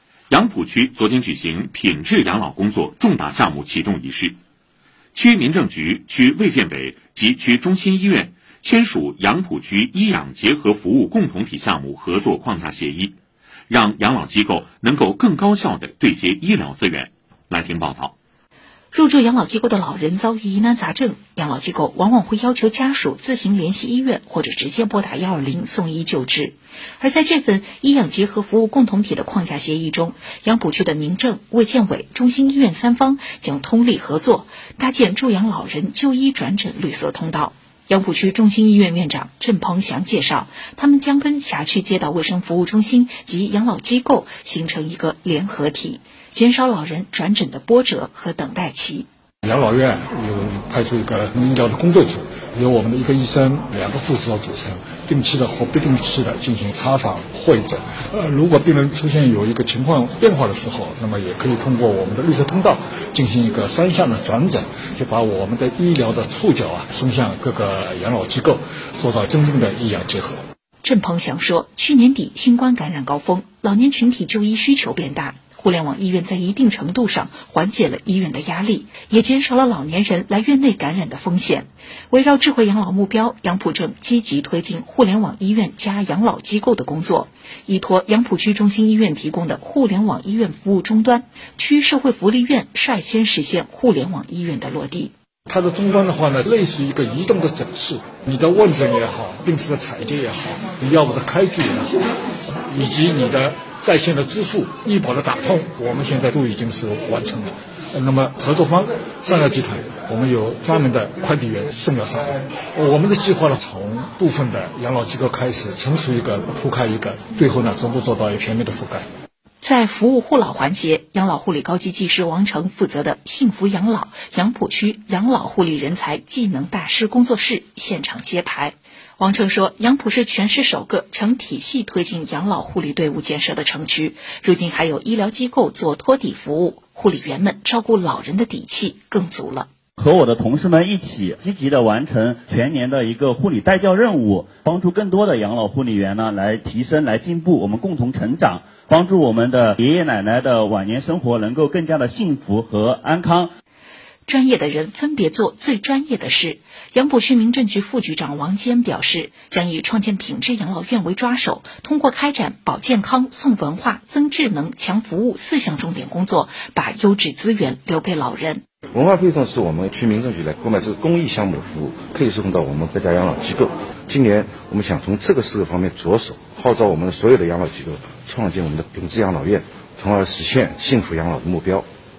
杨浦区昨天举行品质养老工作重大项目启动仪式，区民政局、区卫健委及区中心医院签署杨浦区医养结合服务共同体项目合作框架协议，让养老机构能够更高效地对接医疗资源。来听报道。入住养老机构的老人遭遇疑难杂症，养老机构往往会要求家属自行联系医院，或者直接拨打幺二零送医救治。而在这份医养结合服务共同体的框架协议中，杨浦区的民政、卫健委、中心医院三方将通力合作，搭建助养老人就医转诊绿色通道。杨浦区中心医院院长郑鹏翔介绍，他们将跟辖区街道卫生服务中心及养老机构形成一个联合体。减少老人转诊的波折和等待期。养老院有派出一个医疗的工作组，由我们的一个医生、两个护士组成，定期的或不定期的进行查访会诊。呃，如果病人出现有一个情况变化的时候，那么也可以通过我们的绿色通道进行一个双向的转诊，就把我们的医疗的触角啊伸向各个养老机构，做到真正的医养结合。郑鹏翔说，去年底新冠感染高峰，老年群体就医需求变大。互联网医院在一定程度上缓解了医院的压力，也减少了老年人来院内感染的风险。围绕智慧养老目标，杨浦正积极推进互联网医院加养老机构的工作。依托杨浦区中心医院提供的互联网医院服务终端，区社会福利院率先实现互联网医院的落地。它的终端的话呢，类似于一个移动的诊室，你的问诊也好，病史的采集也好，你药物的开具也好，以及你的。在线的支付、医保的打通，我们现在都已经是完成了。那么合作方上药集团，我们有专门的快递员送药上门。我们的计划呢，从部分的养老机构开始，成熟一个，铺开一个，最后呢，逐步做到全面的覆盖。在服务护老环节，养老护理高级技师王成负责的幸福养老杨浦区养老护理人才技能大师工作室现场揭牌。王成说：“杨浦是全市首个成体系推进养老护理队伍建设的城区，如今还有医疗机构做托底服务，护理员们照顾老人的底气更足了。和我的同事们一起，积极的完成全年的一个护理带教任务，帮助更多的养老护理员呢来提升、来进步，我们共同成长，帮助我们的爷爷奶奶的晚年生活能够更加的幸福和安康。”专业的人分别做最专业的事。杨浦区民政局副局长王坚表示，将以创建品质养老院为抓手，通过开展保健康、送文化、增智能、强服务四项重点工作，把优质资源留给老人。文化配送是我们区民政局来购买这个公益项目的服务，配送到我们各家养老机构。今年我们想从这个四个方面着手，号召我们的所有的养老机构创建我们的品质养老院，从而实现幸福养老的目标。